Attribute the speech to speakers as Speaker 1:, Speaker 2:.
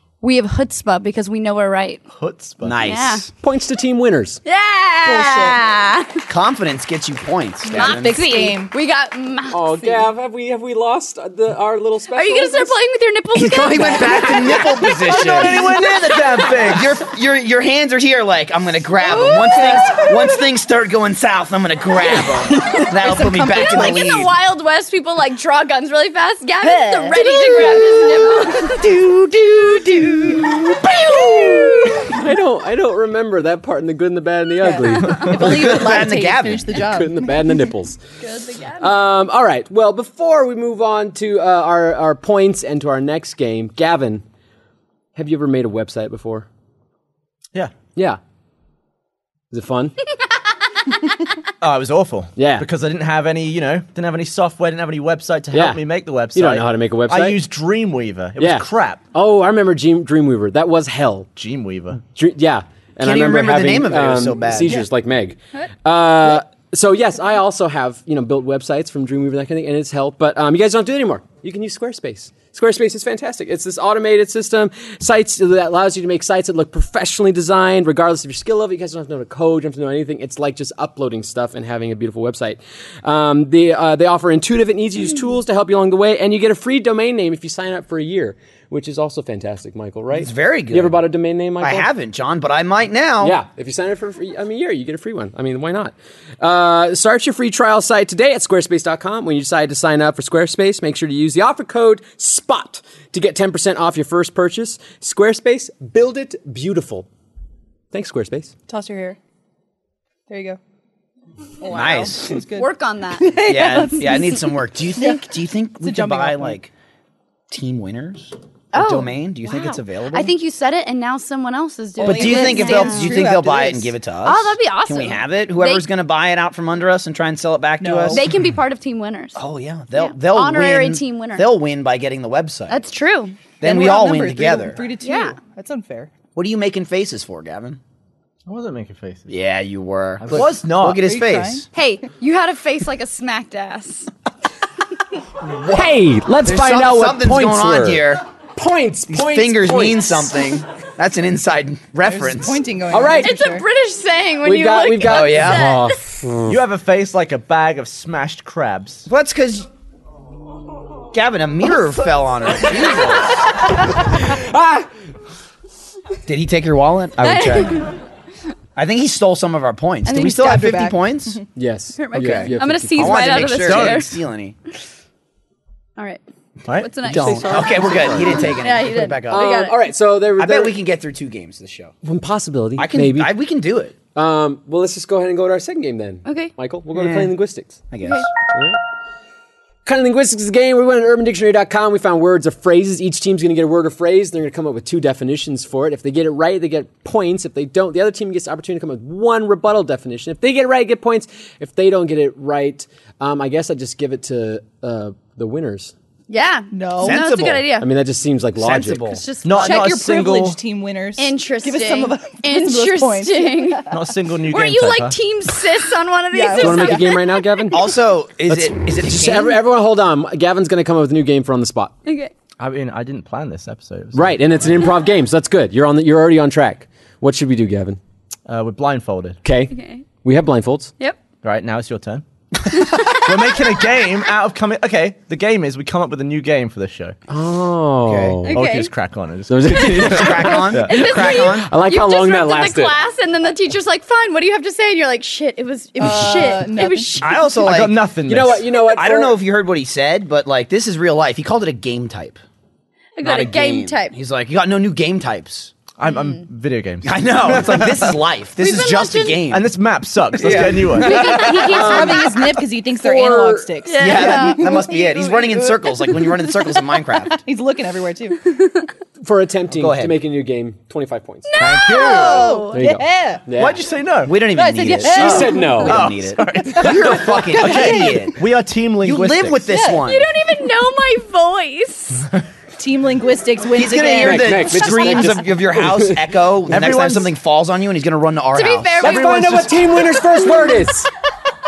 Speaker 1: We have chutzpah because we know we're right.
Speaker 2: Chutzpah.
Speaker 3: Nice.
Speaker 4: Points to team winners.
Speaker 1: Yeah.
Speaker 3: Confidence gets you points. Gavin.
Speaker 5: Big game.
Speaker 1: We got Moxie.
Speaker 4: Oh, Gav, have we have we lost the, our little special?
Speaker 1: Are you going to start playing with your nipples
Speaker 3: Oh, He
Speaker 1: again?
Speaker 3: went back to nipple position.
Speaker 2: Anywhere near the damn thing.
Speaker 3: Your, your your hands are here. Like I'm gonna grab them. Once things once things start going south, I'm gonna grab them. That'll put me back
Speaker 1: You
Speaker 3: to
Speaker 1: know,
Speaker 3: the
Speaker 1: like in the
Speaker 3: lead.
Speaker 1: Wild West, people like draw guns really fast. Gavin's the ready to grab his nipple.
Speaker 4: I don't I don't remember that part in the good and the bad and the ugly.
Speaker 5: if only you would
Speaker 3: Glad
Speaker 5: like
Speaker 3: the
Speaker 5: to
Speaker 3: Gavin.
Speaker 5: finish the job.
Speaker 4: good and the bad and the nipples.
Speaker 1: Uh,
Speaker 4: Um, all right. Well, before we move on to uh, our our points and to our next game, Gavin, have you ever made a website before?
Speaker 2: Yeah.
Speaker 4: Yeah. Is it fun?
Speaker 2: Oh, it was awful.
Speaker 4: Yeah.
Speaker 2: Because I didn't have any, you know, didn't have any software, didn't have any website to
Speaker 4: Yeah.
Speaker 2: help me make the website.
Speaker 4: You don't know how to make a website?
Speaker 2: I used Dreamweaver. It
Speaker 4: yeah.
Speaker 2: was crap.
Speaker 4: Oh, I remember Dream, Dreamweaver. That was hell.
Speaker 2: Dreamweaver.
Speaker 4: Dr- yeah. And I
Speaker 3: Can't even
Speaker 4: remember,
Speaker 3: remember the
Speaker 4: having,
Speaker 3: name of it. It was
Speaker 4: um,
Speaker 3: so bad.
Speaker 4: Seizures like Meg. Uh, so yes, I also have you know built websites from Dreamweaver that kind of thing, and it's helped. But um, you guys don't do it anymore. You can use Squarespace. Squarespace is fantastic. It's this automated system sites that allows you to make sites that look professionally designed, regardless of your skill level. You guys don't have to know to code. You don't have to know anything. It's like just uploading stuff and having a beautiful website. Um, they uh, they offer intuitive and easy to use tools to help you along the way, and you get a free domain name if you sign up for a year, which is also fantastic. Michael, right?
Speaker 3: It's very good.
Speaker 4: You ever bought a domain name,
Speaker 3: I
Speaker 4: Michael?
Speaker 3: haven't, John, but I might now.
Speaker 4: Yeah, if you sign up for a free, I mean, year, you get a free one. I mean, why not? Uh, start your free trial site today at squarespace.com. When you decide to sign up for Squarespace, make sure to use the offer code SPOT to get 10% off your first purchase. Squarespace, build it beautiful. Thanks, Squarespace.
Speaker 5: Toss your hair. There you go.
Speaker 3: Nice.
Speaker 5: It's good.
Speaker 1: Work on that.
Speaker 3: Yeah, yeah. I need some work. Do you think? Do you think we could
Speaker 5: jumping
Speaker 3: buy
Speaker 5: off point.
Speaker 3: like team winners? A
Speaker 1: Oh,
Speaker 3: domain? Do you think it's
Speaker 1: wow.
Speaker 3: available?
Speaker 1: I think you said it, and now someone else is doing
Speaker 3: But
Speaker 1: it.
Speaker 3: do you
Speaker 5: Yeah.
Speaker 3: think if
Speaker 5: Yeah.
Speaker 3: they'll
Speaker 5: It's
Speaker 3: do you
Speaker 5: true
Speaker 3: think they'll
Speaker 5: after
Speaker 3: buy it
Speaker 5: this.
Speaker 3: and give it to us?
Speaker 1: Oh, that'd be awesome.
Speaker 3: Can we have it? Whoever's
Speaker 1: They-
Speaker 3: going to buy it out from under us and try and sell it back
Speaker 5: No.
Speaker 3: to us.
Speaker 1: they can be part of team winners?
Speaker 3: oh yeah, they'll
Speaker 1: Yeah.
Speaker 3: they'll
Speaker 1: Honorary
Speaker 3: win.
Speaker 1: team winner.
Speaker 3: They'll win by getting the website.
Speaker 1: That's true.
Speaker 3: then
Speaker 5: And
Speaker 3: we
Speaker 5: we're
Speaker 3: all win
Speaker 5: outnumbered, three to-
Speaker 3: together.
Speaker 5: Three to two.
Speaker 1: Yeah.
Speaker 5: That's unfair.
Speaker 3: What are you making faces for, Gavin?
Speaker 2: I wasn't making faces.
Speaker 3: Yeah, you were. Look-
Speaker 2: was not.
Speaker 3: Look at his
Speaker 5: Are you
Speaker 3: face.
Speaker 1: Hey, you had a face like a smacked ass.
Speaker 4: Hey, let's
Speaker 3: There's
Speaker 4: find
Speaker 3: some-
Speaker 4: out what
Speaker 3: something's
Speaker 4: points
Speaker 3: going on
Speaker 4: were.
Speaker 3: here.
Speaker 4: Points,
Speaker 3: These
Speaker 4: points,
Speaker 3: fingers
Speaker 4: points.
Speaker 3: mean something. That's an inside reference.
Speaker 5: Pointing going.
Speaker 4: All
Speaker 5: on,
Speaker 4: right.
Speaker 5: that's
Speaker 1: It's
Speaker 5: for
Speaker 1: a
Speaker 5: sure.
Speaker 1: British saying when
Speaker 4: We've
Speaker 1: you
Speaker 4: got,
Speaker 1: look.
Speaker 4: we've got.
Speaker 3: Oh, yeah?
Speaker 4: Oh,
Speaker 2: You have a face like a bag of smashed crabs.
Speaker 3: Well, that's because Gavin, a mirror fell on her. Jesus. Did he take your wallet? I would check. I think he stole some of our points.
Speaker 1: I
Speaker 3: Do
Speaker 1: think
Speaker 3: we
Speaker 1: he
Speaker 3: still have
Speaker 5: stabbed her
Speaker 3: 50
Speaker 5: back.
Speaker 3: points?
Speaker 4: yes.
Speaker 1: Hurt my
Speaker 4: You have-
Speaker 1: crack.
Speaker 4: you have
Speaker 1: I'm gonna
Speaker 4: 50.
Speaker 1: seize
Speaker 3: I wanted
Speaker 1: right
Speaker 3: to
Speaker 1: out
Speaker 3: make
Speaker 1: of this
Speaker 3: sure I
Speaker 1: chair.
Speaker 3: didn't steal any.
Speaker 1: All right.
Speaker 2: All right.
Speaker 1: What's the next?
Speaker 4: Don't.
Speaker 3: Okay, we're good. He didn't take it.
Speaker 1: Yeah, he
Speaker 3: Put
Speaker 1: did.
Speaker 3: it back up.
Speaker 1: We got
Speaker 4: Um,
Speaker 1: it.
Speaker 4: all right, so there.
Speaker 3: I bet we can get through two games this show.
Speaker 4: One possibility.
Speaker 3: I can.
Speaker 4: maybe.
Speaker 3: I, we can do it.
Speaker 4: um, well, let's just go ahead and go to our second game then.
Speaker 1: Okay.
Speaker 4: Michael, we'll go to plain linguistics.
Speaker 3: I guess.
Speaker 4: Kind of linguistics is a game. We went on UrbanDictionary.com. We found words or phrases. Each team's going to get a word or phrase. They're going to come up with two definitions for it. If they get it right, they get points. If they don't, the other team gets the opportunity to come up with one rebuttal definition. If they get it right, get points. If they don't get it right, um, I guess I just give it to uh, the winners.
Speaker 1: Yeah. No,
Speaker 5: No.
Speaker 1: it's a
Speaker 3: Sensible.
Speaker 1: good idea.
Speaker 4: I mean, that just seems like logic.
Speaker 3: Sensible.
Speaker 1: It's just
Speaker 2: Not,
Speaker 5: Check
Speaker 2: not
Speaker 5: your
Speaker 2: a single,
Speaker 5: privilege, team winners.
Speaker 1: interesting.
Speaker 5: Give us some of us. give us some of those points.
Speaker 1: Interesting.
Speaker 2: not a single new
Speaker 1: Were
Speaker 2: game
Speaker 1: you
Speaker 2: type,
Speaker 1: like
Speaker 2: huh?
Speaker 1: team cis on one of these?
Speaker 5: Yeah.
Speaker 4: Do
Speaker 1: or
Speaker 4: you want to make a
Speaker 1: something?
Speaker 4: game right now, Gavin?
Speaker 3: Also, is it is it a
Speaker 4: Just
Speaker 3: game?
Speaker 4: every- everyone, hold on. Gavin's going to come up with a new game for on the spot.
Speaker 1: Okay.
Speaker 2: I mean, I didn't plan this episode. It was-
Speaker 4: Right, and it's an improv game, so that's good. You're on. The, you're already on track. What should we do, Gavin?
Speaker 2: Uh, we're blindfolded.
Speaker 4: Okay.
Speaker 1: Okay.
Speaker 4: We have blindfolds.
Speaker 1: Yep.
Speaker 2: Right now, it's your turn. we're making a game out of coming. Okay, the game is we come up with a new game for this show.
Speaker 4: Oh.
Speaker 2: Or we
Speaker 1: Okay.
Speaker 2: can just crack on. And just
Speaker 4: So is it-
Speaker 3: crack on? Crack on?
Speaker 4: I like
Speaker 1: You
Speaker 4: how long that
Speaker 1: disrupted
Speaker 4: lasted.
Speaker 1: the class, and then the teacher's like, "Fine, what do you have to say?" And you're like, "Shit, it was, it was
Speaker 4: Uh,
Speaker 1: shit. It
Speaker 5: nothing.
Speaker 1: was shit."
Speaker 3: I also like.
Speaker 2: I got nothing.
Speaker 4: You know what? You know what?
Speaker 3: I don't
Speaker 4: for-
Speaker 3: know if you heard what he said, but like this is real life. He called it a game type,
Speaker 1: I got
Speaker 3: not
Speaker 1: a game, type.
Speaker 3: He's like, you got no new game types.
Speaker 2: I'm, I'm
Speaker 1: Mm.
Speaker 2: video games.
Speaker 3: I know. It's like this is life. This
Speaker 1: We've
Speaker 3: is
Speaker 1: been
Speaker 3: just a
Speaker 1: watching-
Speaker 3: game.
Speaker 2: And this map sucks. Let's get a new one.
Speaker 5: he keeps rubbing his nip because he thinks they're
Speaker 4: for-
Speaker 5: analog sticks.
Speaker 3: yeah, That, that must be it. He's running in circles, like when you run in circles in Minecraft.
Speaker 5: He's looking everywhere too.
Speaker 4: for attempting
Speaker 3: Go
Speaker 4: to
Speaker 3: ahead.
Speaker 4: make a new game, 25 points.
Speaker 3: Thank you.
Speaker 1: Oh.
Speaker 4: There you go.
Speaker 5: yeah.
Speaker 4: Yeah.
Speaker 2: Why'd you say no?
Speaker 3: We don't even
Speaker 5: No, I said
Speaker 3: need
Speaker 5: yes.
Speaker 3: it.
Speaker 5: She
Speaker 3: Oh.
Speaker 4: said no.
Speaker 3: We don't need it. You're a fucking idiot.
Speaker 2: We are team
Speaker 3: You
Speaker 2: linguistics.
Speaker 3: live with this one.
Speaker 1: You don't even know my voice.
Speaker 5: Team linguistics wins
Speaker 3: He's gonna
Speaker 5: again.
Speaker 3: hear
Speaker 4: Nick,
Speaker 3: the
Speaker 4: Nick, just-
Speaker 3: screams
Speaker 4: just-
Speaker 3: of, of your house echo the next time
Speaker 2: Everyone's-
Speaker 3: something falls on you, and he's gonna run to our
Speaker 1: To be
Speaker 3: house.
Speaker 1: fair,
Speaker 4: Let's
Speaker 1: everyone's
Speaker 4: find out what team winner's first word is.